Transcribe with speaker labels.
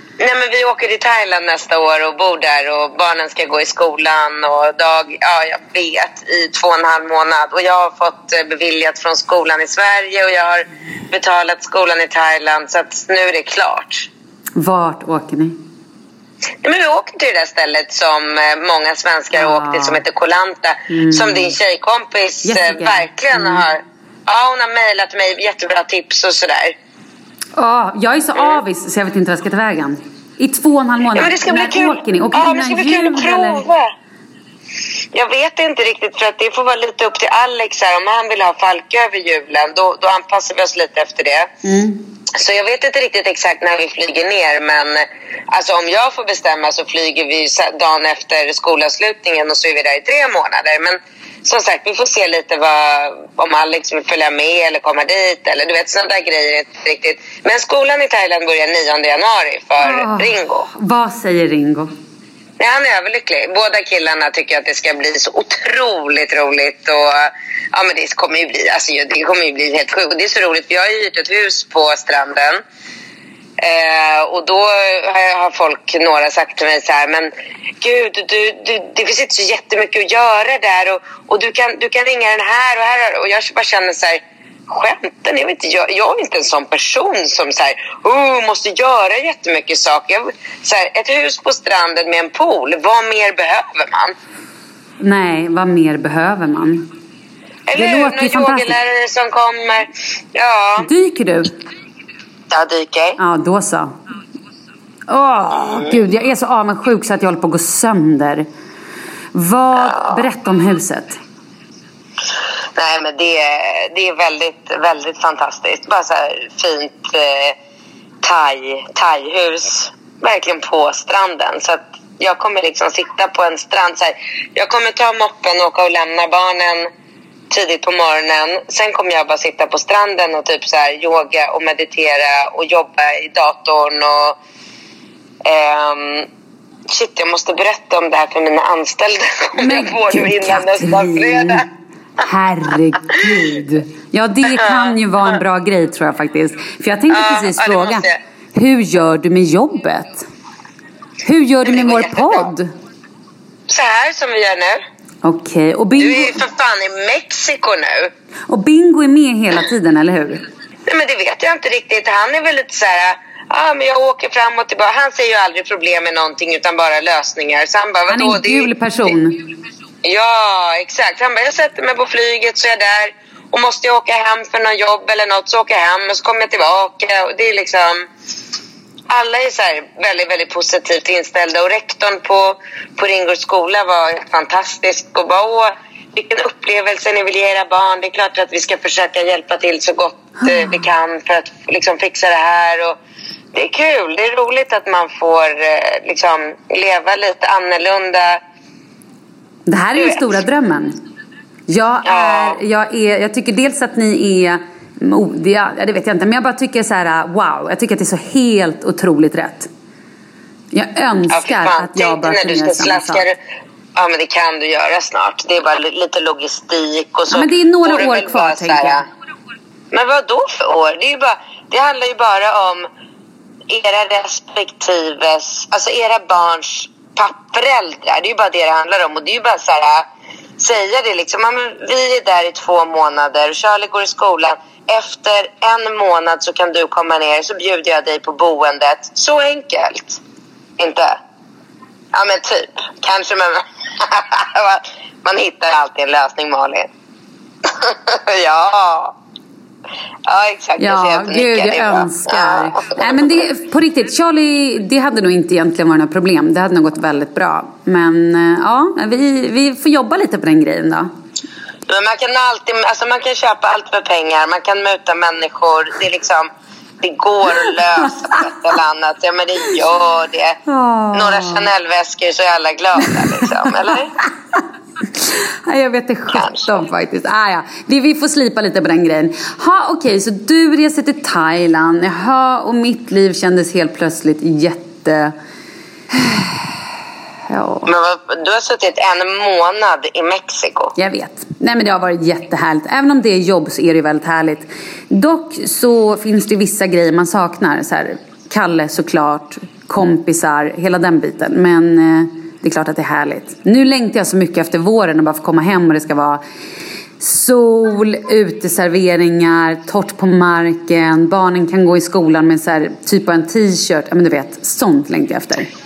Speaker 1: Nej, men vi åker till Thailand nästa år och bor där och barnen ska gå i skolan och dag, ja jag vet, i två och en halv månad. Och jag har fått eh, beviljat från skolan i Sverige och jag har betalat skolan i Thailand så att nu är det klart.
Speaker 2: Vart åker ni?
Speaker 1: Ja, men vi åker till det där stället som eh, många svenskar
Speaker 2: Ja.
Speaker 1: har åkt till som heter Koh Lanta. Som din tjejkompis eh,
Speaker 2: Jessica.
Speaker 1: verkligen
Speaker 2: Mm.
Speaker 1: har... Ja, hon har mejlat mig jättebra tips och sådär.
Speaker 2: Åh, jag är så avis så jag vet inte vad jag ska ta vägen. I två och en halv månad.
Speaker 1: Ja, men det ska bli kul.
Speaker 2: åker ni? Åker
Speaker 1: ja, det ska bli kul att prova. Jag vet inte riktigt för att det får vara lite upp till Alex här. Om han vill ha Falk över julen då, då anpassar vi oss lite efter det.
Speaker 2: Mm.
Speaker 1: Så jag vet inte riktigt exakt när vi flyger ner men alltså om jag får bestämma så flyger vi dagen efter skolavslutningen och så är vi där i tre månader. Men som sagt, vi får se lite vad, om Alex vill följa med eller komma dit eller du vet sådana där grejer inte riktigt. Men skolan i Thailand börjar 9 januari för
Speaker 2: Åh,
Speaker 1: Ringo.
Speaker 2: Vad säger Ringo?
Speaker 1: Nej, han är överlycklig. Båda killarna tycker att det ska bli så otroligt roligt. Och, ja, men det kommer ju bli, alltså, det kommer ju bli helt sjukt. Det är så roligt för jag har ju hyrt ett hus på stranden. Eh, och då har, har folk, några sagt till mig så här, men gud, du, du, det finns inte så jättemycket att göra där och, och du, kan, du kan ringa den här och här. Och jag bara känner så här, skämten, jag, vet inte, jag, jag är inte en sån person som så här, oh, måste göra jättemycket saker. Jag, så här, ett hus på stranden med en pool, vad mer behöver man?
Speaker 2: Nej, vad mer behöver man?
Speaker 1: Eller
Speaker 2: Det låter
Speaker 1: Någon yogalärare som kommer. Ja,
Speaker 2: Dyker du?
Speaker 1: Jag dyker.
Speaker 2: Ja, då så. Åh, gud, jag är så avundsjuk så att jag håller på att gå sönder. Vad, berätta om huset.
Speaker 1: Nej, men det, är- det är väldigt, väldigt fantastiskt. Bara så här fint eh, thai, thai-hus. Verkligen på stranden. Så att jag kommer liksom sitta på en strand. Så här, jag kommer ta moppen och åka och lämna barnen tidigt på morgonen. Sen kommer jag bara sitta på stranden och typ så här yoga och meditera och jobba i datorn. Och, ehm, shit, jag måste berätta om det här för mina anställda. Om jag får nu innan nästa fredag.
Speaker 2: Herregud. Ja, det kan ju vara en bra grej tror jag faktiskt. För jag tänkte
Speaker 1: Ja,
Speaker 2: precis fråga. Hur gör du med jobbet? Hur gör du med vår
Speaker 1: jättebra.
Speaker 2: podd?
Speaker 1: Så här som vi gör nu.
Speaker 2: Okej, och
Speaker 1: Du är
Speaker 2: bingo,
Speaker 1: ju för fan i Mexiko nu.
Speaker 2: och bingo är med hela tiden, eller hur?
Speaker 1: Nej, men det vet jag inte riktigt. Han är väl lite så här... Ja, men jag åker fram och tillbaka. Han ser ju aldrig problem med någonting utan bara lösningar. Så han bara,
Speaker 2: Han är en
Speaker 1: Det
Speaker 2: gul person.
Speaker 1: Ja, exakt. Han bara, jag sätter mig på flyget så är jag där. Och måste jag åka hem för någon jobb eller något så åker jag hem och så kommer jag tillbaka. Och det är liksom... Alla är så väldigt, väldigt positivt inställda. Och rektorn på, på Ringgårds skola var fantastisk. Och bara, åh, vilken upplevelse ni vill ge era barn. Det är klart att vi ska försöka hjälpa till så gott eh, vi kan för att liksom fixa det här. Och det är kul. Det är roligt att man får eh, liksom leva lite annorlunda.
Speaker 2: Det här är
Speaker 1: vet.
Speaker 2: stora drömmen. Jag, är,
Speaker 1: Ja.
Speaker 2: jag, är, jag tycker dels att ni är modiga, ja, det vet jag inte, men jag bara tycker så här, wow, jag tycker att det är så helt otroligt rätt. Jag
Speaker 1: Ja,
Speaker 2: önskar
Speaker 1: fan.
Speaker 2: att jag bara kunde göra samma sak.
Speaker 1: Ja, men det kan du göra snart. Det är bara li- lite logistik och så.
Speaker 2: Ja, men det är några år kvar, tänker
Speaker 1: så här-
Speaker 2: jag.
Speaker 1: Men vad då för år? Det, är ju bara, det handlar ju bara om era respektives, alltså era barns pappföräldrar. Det är ju bara det det handlar om. Och det är ju bara så här, säga det liksom. Ja, men vi är där i två månader och Charlie går i skolan. Efter en månad så kan du komma ner så bjuder jag dig på boendet. Så enkelt. Inte? Ja men typ. Kanske men man hittar alltid en lösning Malin. ja. Ja, exakt.
Speaker 2: Ja, gud, jag önskar. Ja. Nej, men det, på riktigt, Charlie, det hade nog inte egentligen varit något problem. Det hade nog gått väldigt bra. Men eh, ja, vi, vi får jobba lite på den grejen då.
Speaker 1: Men man kan alltid, alltså man kan köpa allt för pengar, man kan muta människor. Det är liksom, det går att lösa på ett eller annat. Ja men det gör det. Några Chanel-väskor så är alla glada liksom, eller?
Speaker 2: Nej, jag vet det sjutton faktiskt. Ah, ja. vi, vi får slipa lite på den grejen. Ha, Okej, okay, så du reser till Thailand. Jaha, och mitt liv kändes helt plötsligt jätte...
Speaker 1: Ja. Men du har suttit en månad i Mexiko.
Speaker 2: Jag vet. Nej men det har varit jättehärligt. Även om det är jobb så är det väldigt härligt. Dock så finns det vissa grejer man saknar. Så här, Kalle såklart, kompisar, hela den biten. Men eh, det är klart att det är härligt. Nu längtar jag så mycket efter våren och bara få komma hem och det ska vara sol, uteserveringar, torrt på marken, barnen kan gå i skolan med så här, typ av en t-shirt. Ja men du vet, sånt längtar jag efter.